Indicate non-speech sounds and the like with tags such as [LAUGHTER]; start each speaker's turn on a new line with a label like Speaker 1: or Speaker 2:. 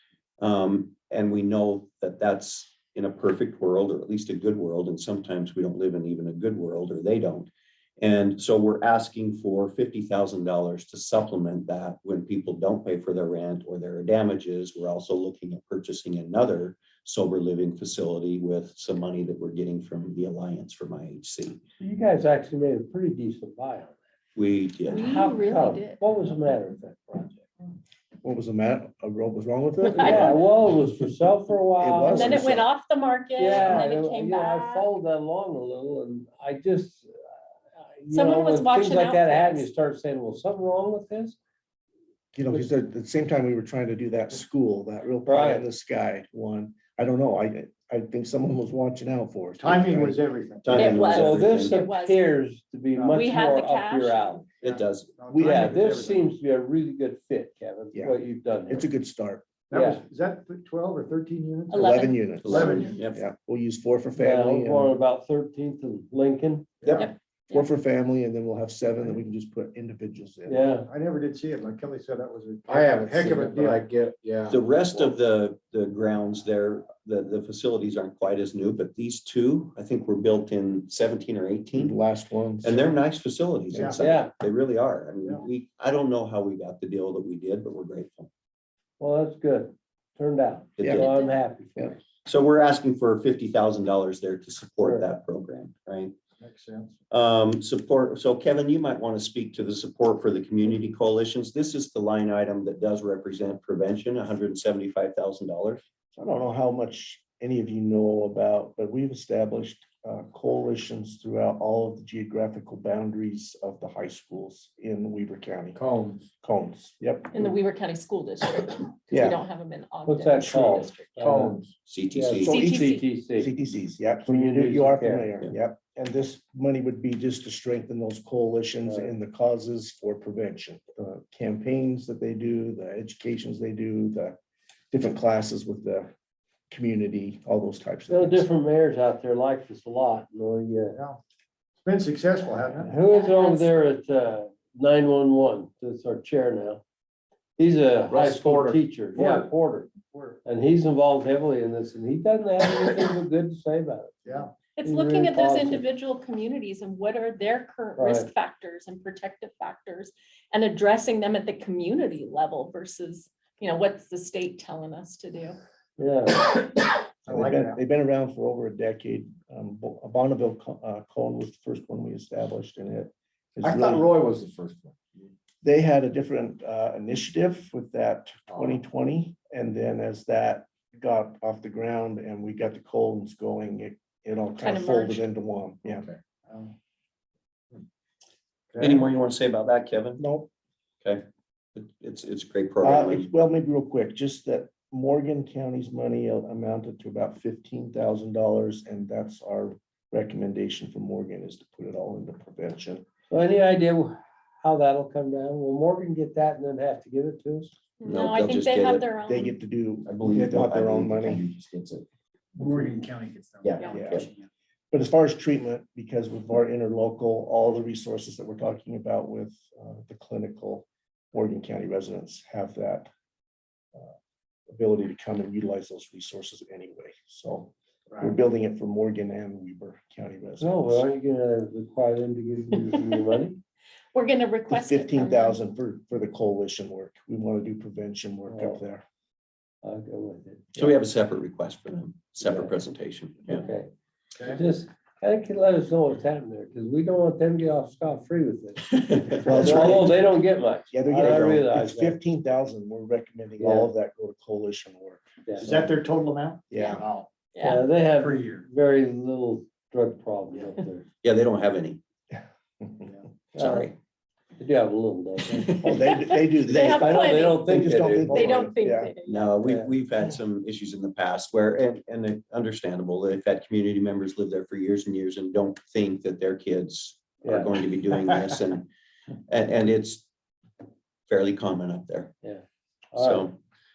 Speaker 1: Um, and we know that that's in a perfect world, or at least a good world, and sometimes we don't live in even a good world, or they don't. And so we're asking for fifty thousand dollars to supplement that when people don't pay for their rent or there are damages. We're also looking at purchasing another sober living facility with some money that we're getting from the Alliance from IHC.
Speaker 2: You guys actually made a pretty decent buy on
Speaker 1: We
Speaker 2: that.
Speaker 1: did.
Speaker 3: We
Speaker 2: How
Speaker 3: really
Speaker 2: come?
Speaker 3: did.
Speaker 2: What was the matter with that project?
Speaker 4: What was the matter? What was
Speaker 2: [LAUGHS]
Speaker 4: wrong with it?
Speaker 3: [LAUGHS] I don't
Speaker 2: Yeah, well, it was for sale for a while.
Speaker 4: was
Speaker 3: And then it went off the market
Speaker 2: Yeah,
Speaker 3: and then
Speaker 2: you
Speaker 3: it came
Speaker 2: know, I
Speaker 3: back.
Speaker 2: followed that along a little and I just. uh, you
Speaker 3: Someone
Speaker 2: know,
Speaker 3: was
Speaker 2: when
Speaker 3: watching
Speaker 2: Things like
Speaker 3: out
Speaker 2: that
Speaker 3: for
Speaker 2: happen,
Speaker 3: us.
Speaker 2: you start saying, well, something wrong with this?
Speaker 4: You know, because at the same time, we were trying to do that school, that real pie
Speaker 2: Right.
Speaker 4: in the sky one. I don't know. I, I think someone was watching out for us.
Speaker 5: Timing was everything.
Speaker 1: Timing
Speaker 3: was.
Speaker 2: So this
Speaker 1: everything.
Speaker 3: It was.
Speaker 2: appears to be much
Speaker 3: We had the
Speaker 2: more up your
Speaker 3: cash.
Speaker 2: alley.
Speaker 1: It does.
Speaker 4: We
Speaker 2: Yeah,
Speaker 4: had
Speaker 5: Timing was
Speaker 2: this
Speaker 5: everything.
Speaker 2: seems to be a really good fit, Kevin,
Speaker 4: Yeah.
Speaker 2: what you've done.
Speaker 4: It's a good start.
Speaker 5: That was, is that twelve or thirteen units?
Speaker 3: Eleven.
Speaker 4: Eleven units.
Speaker 5: Eleven.
Speaker 1: Yep.
Speaker 4: Yeah, we'll use four for family,
Speaker 2: Family,
Speaker 4: and
Speaker 2: one about Thirteenth and Lincoln.
Speaker 4: four for family, and then we'll have seven that we can just put individuals in.
Speaker 2: Yeah,
Speaker 5: I never did see it. Like Kelly said, that was a.
Speaker 6: I haven't
Speaker 5: Heck
Speaker 6: seen
Speaker 5: of a
Speaker 6: it, but I
Speaker 5: deal.
Speaker 6: get, yeah.
Speaker 1: The rest of the, the grounds there, the, the facilities aren't quite as new, but these two, I think were built in seventeen or
Speaker 4: The
Speaker 1: eighteen.
Speaker 4: Last ones.
Speaker 1: And they're nice facilities
Speaker 5: Yeah.
Speaker 1: inside.
Speaker 2: Yeah.
Speaker 1: They really are. I mean,
Speaker 5: Yeah.
Speaker 1: we, I don't know how we got the deal that we did, but we're grateful.
Speaker 2: well, that's good. Turned out.
Speaker 1: It
Speaker 4: Yeah.
Speaker 1: did.
Speaker 2: So I'm happy. for
Speaker 4: Yeah.
Speaker 2: you.
Speaker 1: So we're asking for fifty thousand dollars there to support
Speaker 2: Sure.
Speaker 1: that program, right?
Speaker 5: Makes sense.
Speaker 1: Um, support, so Kevin, you might want to speak to the support for the community coalitions. This is the line item that does represent prevention, hundred and seventy-five thousand dollars.
Speaker 4: I don't know how much any of you know about, but we've established uh, coalitions throughout all of the geographical boundaries of the high schools in Weaver County.
Speaker 6: Combs.
Speaker 4: Cones, yep.
Speaker 3: In the Weaver County School District, because we
Speaker 4: Yeah.
Speaker 3: don't have them in Ogden.
Speaker 2: What's that
Speaker 3: School
Speaker 2: called?
Speaker 3: District.
Speaker 6: Uh, Combs.
Speaker 4: Yeah,
Speaker 1: CTC.
Speaker 4: so each-
Speaker 2: CTC.
Speaker 4: CTCs, yep, so you do, you are
Speaker 1: of
Speaker 2: Communities
Speaker 1: care,
Speaker 4: familiar, yep, and this money would be just to strengthen those coalitions
Speaker 2: Right.
Speaker 4: and the causes for prevention. The campaigns that they do, the educations they do, the different classes with the community, all those types
Speaker 2: There are
Speaker 4: of things.
Speaker 2: different mayors out there like this a lot, you know,
Speaker 5: Yeah. It's been successful, hasn't
Speaker 2: yeah.
Speaker 5: it?
Speaker 2: Who is over there at uh, nine one one, that's our chair now? He's a high
Speaker 6: Russ
Speaker 2: school
Speaker 6: Porter.
Speaker 2: teacher, yeah,
Speaker 5: Porter.
Speaker 2: Porter,
Speaker 5: We're-
Speaker 2: and he's involved heavily in this, and he doesn't have anything but good to say about it.
Speaker 5: Yeah,
Speaker 3: It's
Speaker 2: Be
Speaker 3: looking
Speaker 2: really
Speaker 3: at those
Speaker 2: positive.
Speaker 3: individual communities and what are their current risk factors and protective factors and addressing them at the community level versus, you know, what's the state telling us to do?
Speaker 2: Yeah,
Speaker 5: I
Speaker 4: They've
Speaker 5: like
Speaker 4: been,
Speaker 5: that.
Speaker 4: they've been around for over a decade. Um, Bo- Bonneville Co- uh, Cone was the first one we established and it. is
Speaker 6: I thought
Speaker 4: really-
Speaker 6: Roy was the first one.
Speaker 4: They had a different uh, initiative with that
Speaker 6: Oh.
Speaker 4: twenty twenty. And then as that got off the ground and we got the Colons going, it, it all kind
Speaker 3: Kinda
Speaker 4: of folded
Speaker 3: merged.
Speaker 4: into one. Yeah.
Speaker 6: Okay.
Speaker 5: Um,
Speaker 1: Any more you want to say about that, Kevin?
Speaker 4: No,
Speaker 1: It- It's, it's a great
Speaker 4: uh,
Speaker 1: program.
Speaker 4: it's- well, maybe real quick, just that Morgan County's money amounted to about fifteen thousand dollars. And that's our recommendation for Morgan is to put it all into prevention.
Speaker 2: so any idea how that'll come down? Will Morgan get that and then have to give it to us?
Speaker 1: No,
Speaker 3: No, I
Speaker 1: they'll
Speaker 3: think
Speaker 1: just
Speaker 3: they
Speaker 1: get
Speaker 3: have
Speaker 1: it.
Speaker 3: their own.
Speaker 4: They get to do,
Speaker 6: I
Speaker 4: they
Speaker 6: believe.
Speaker 4: got their own
Speaker 6: I believe
Speaker 4: money.
Speaker 6: he just gets it.
Speaker 5: Morgan County gets them.
Speaker 6: Yeah.
Speaker 3: Yeah.
Speaker 4: Yeah. But as far as treatment, because with our interlocal, all the resources that we're talking about with uh, the clinical, Morgan County residents have that uh, ability to come and utilize those resources anyway. So we're
Speaker 5: Right.
Speaker 4: building it for Morgan and Weber County
Speaker 2: No, Oh, well,
Speaker 4: residents.
Speaker 2: aren't you gonna require them to give you your money?
Speaker 3: We're gonna request. it from them.
Speaker 4: Fifteen thousand for, for the coalition work. We want to do prevention work
Speaker 2: Oh.
Speaker 4: up there.
Speaker 2: I'll go with it.
Speaker 1: So we have a separate request for them, separate
Speaker 2: Yeah.
Speaker 1: presentation. Yeah.
Speaker 2: Okay,
Speaker 5: Okay.
Speaker 2: just, I think you let us know what's happening there, because we don't want them to get off scot free with this.
Speaker 4: Well, that's right.
Speaker 2: Although they don't get much.
Speaker 4: Yeah, they're
Speaker 2: I
Speaker 4: getting,
Speaker 2: realize
Speaker 4: it's
Speaker 2: that.
Speaker 4: fifteen thousand. We're recommending all of that go to coalition work.
Speaker 2: Yeah.
Speaker 5: Is that their total amount?
Speaker 4: [LAUGHS] Yeah.
Speaker 5: Wow,
Speaker 3: Yeah,
Speaker 2: Yeah, they have
Speaker 5: per year.
Speaker 2: very little drug problem up there.
Speaker 1: Yeah, they don't have any. Sorry.
Speaker 2: Uh, They do have a little, don't they?
Speaker 4: Oh, they, they do.
Speaker 3: They have
Speaker 2: I know, they
Speaker 3: plenty.
Speaker 2: don't
Speaker 4: They
Speaker 2: think
Speaker 4: just don't
Speaker 2: they
Speaker 4: think
Speaker 2: do.
Speaker 3: they don't think
Speaker 4: Yeah.
Speaker 3: they do.
Speaker 1: No, we've,
Speaker 2: Yeah.
Speaker 1: we've had some issues in the past where, and, and it- understandable, they've had community members live there for years and years and don't think that their kids are
Speaker 2: Yeah,
Speaker 1: going to be doing this
Speaker 2: [LAUGHS]
Speaker 1: and, and, and it's fairly common up there.
Speaker 2: Yeah. All
Speaker 1: So,